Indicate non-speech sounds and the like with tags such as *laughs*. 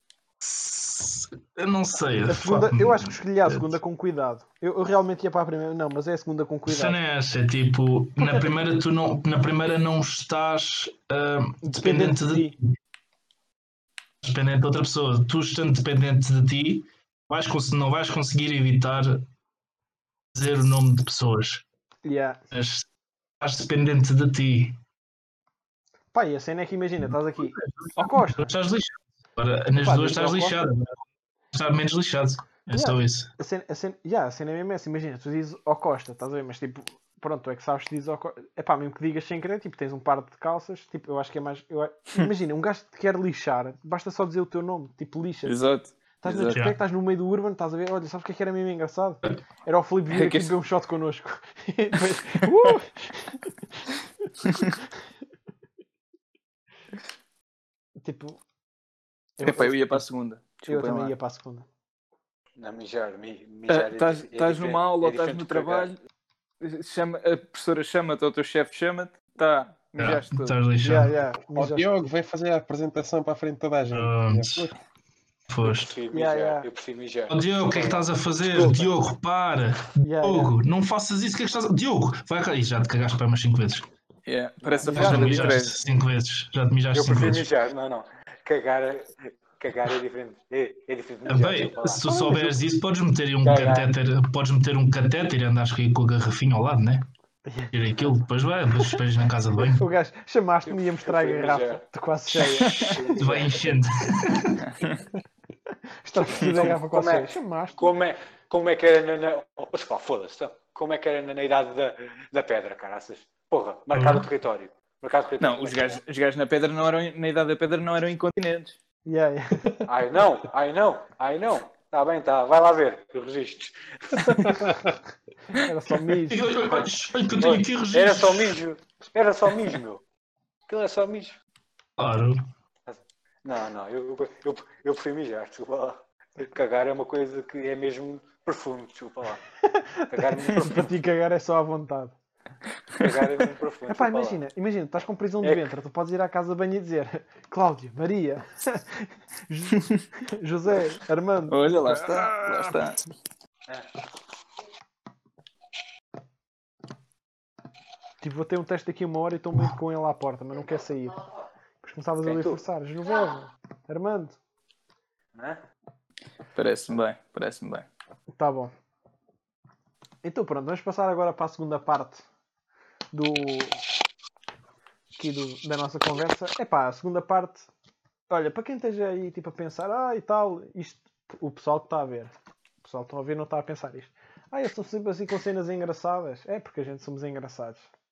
S- Eu não sei. A segunda, um eu acho que escolhi a segunda com cuidado. Eu, eu realmente ia para a primeira, não, mas é a segunda com A cena cuidado. é essa, é tipo, na primeira tu não, na primeira não estás ah, dependente de ti. dependente de outra pessoa. Tu estando dependente de ti, vais, cons- não vais conseguir evitar dizer o nome de pessoas. Yeah. Mas estás dependente de ti. Pá, e a cena é que imagina, estás aqui. Ó Costa, Tu estás lixado. Agora, nas Pá, diz-me duas estás ao Costa. lixado. Estás menos lixado. É só isso. a cena, a cena, yeah, a cena é mesmo essa, imagina, tu dizes ó Costa, estás a ver, mas tipo, pronto, tu é que sabes que dizes ó Costa. Epá, mesmo que digas sem querer, tipo, tens um par de calças, tipo, eu acho que é mais. *laughs* eu a- imagina, um gajo que te quer lixar, basta só dizer o teu nome, tipo, lixa. Exato. Estás na exato. discoteca, Já. estás no meio do Urban, estás a ver, olha, sabes o que é que era mesmo engraçado? Era o Filipe vir É aqui que beber este- um shot connosco. *laughs* E depois, uh! tipo. Eu, Epá, eu eu, ia para a segunda. Desculpem também lá. ia para a segunda. Não, mijar, mi- Ah, mijar. é Estás dif- é estás diferente- numa aula é ou estás diferente no de cagar. trabalho, chama, a professora chama-te ou o teu chefe chama-te, tá, Já, mijaste todo. estás Já, lixado. já. Ó mijaste. Diogo, vem fazer a apresentação para a frente de toda a gente. Pronto. Eu Foste. prefiro Yeah, mijar. yeah. Eu prefiro mijar. Oh, Diogo, o que é que estás a fazer? Desculpa. Diogo, para! É, Já, já. Diogo, não faças isso, o que é que estás a. Diogo, vai cá. Ih, já te cagaste para umas 5 vezes. Yeah, Parece a um Já Já faixa te de mijaste interesse. 5 vezes. Já te mijaste Eu 5 prefiro vezes. mijar, não, não. Cagar, é- cagar é diferente. É, é diferente de mijar. Bem, vou falar. se tu souberes disso, podes meter um Caralho. catéter, podes meter um catéter e andares com com a garrafinha ao lado, né? Tira aquilo, depois vai, depois esperas na casa de banho, O gajo, chamaste-me e ia mostrar a Eu fui garrafa. mijar. Estou quase cheia. vai *laughs* enchendo. Estou vestida a garrafa quase Como é? cheia. Chamaste. Como é, como é que era na. na... Oh, pá, foda-se. tá? Como é que era na, na idade da, da pedra, caraças? Porra, marcar Uhum. o território. Marcar o território. Não, os gajos, os gajos na pedra não eram, na idade da pedra não eram incontinentes. Yeah, yeah. Ai não, ai não, ai não. Está bem, tá. Vai lá ver. Eu registro. Era só mijo. *laughs* Olha olha, olha que eu tenho aqui registro. Era só um mijo. Era só mijo, meu. Aquilo é só mijo. Claro. Não, não, eu, eu, eu, eu prefiro mijar, desculpa lá. Cagar é uma coisa que é mesmo perfume, desculpa lá. Cagar é mesmo Para *laughs* perfume, ti cagar é só à vontade. cagar é mesmo perfume. Epá, desculpa lá. imagina, imagina, estás com prisão de É que- ventre, tu podes ir à casa de banho e dizer *laughs* Cláudio, Maria, *laughs* Jo- José, Armando. Olha, lá está, lá está. Tipo, vou ter um teste daqui a uma hora e estou muito com ele à porta, mas não quer sair. Depois começavas Quem ali a tu? forçar. José, Armando. Né? Parece-me bem, parece-me bem. Tá bom. Então pronto, vamos passar agora para a segunda parte do, aqui do- da nossa conversa. É pá, a segunda parte. Olha, para quem esteja aí tipo, a pensar, ah e tal, isto, o pessoal que está a ver, o pessoal que está a ver não está a pensar isto. Ah, eles estão sempre assim com cenas engraçadas. É porque a gente somos engraçados.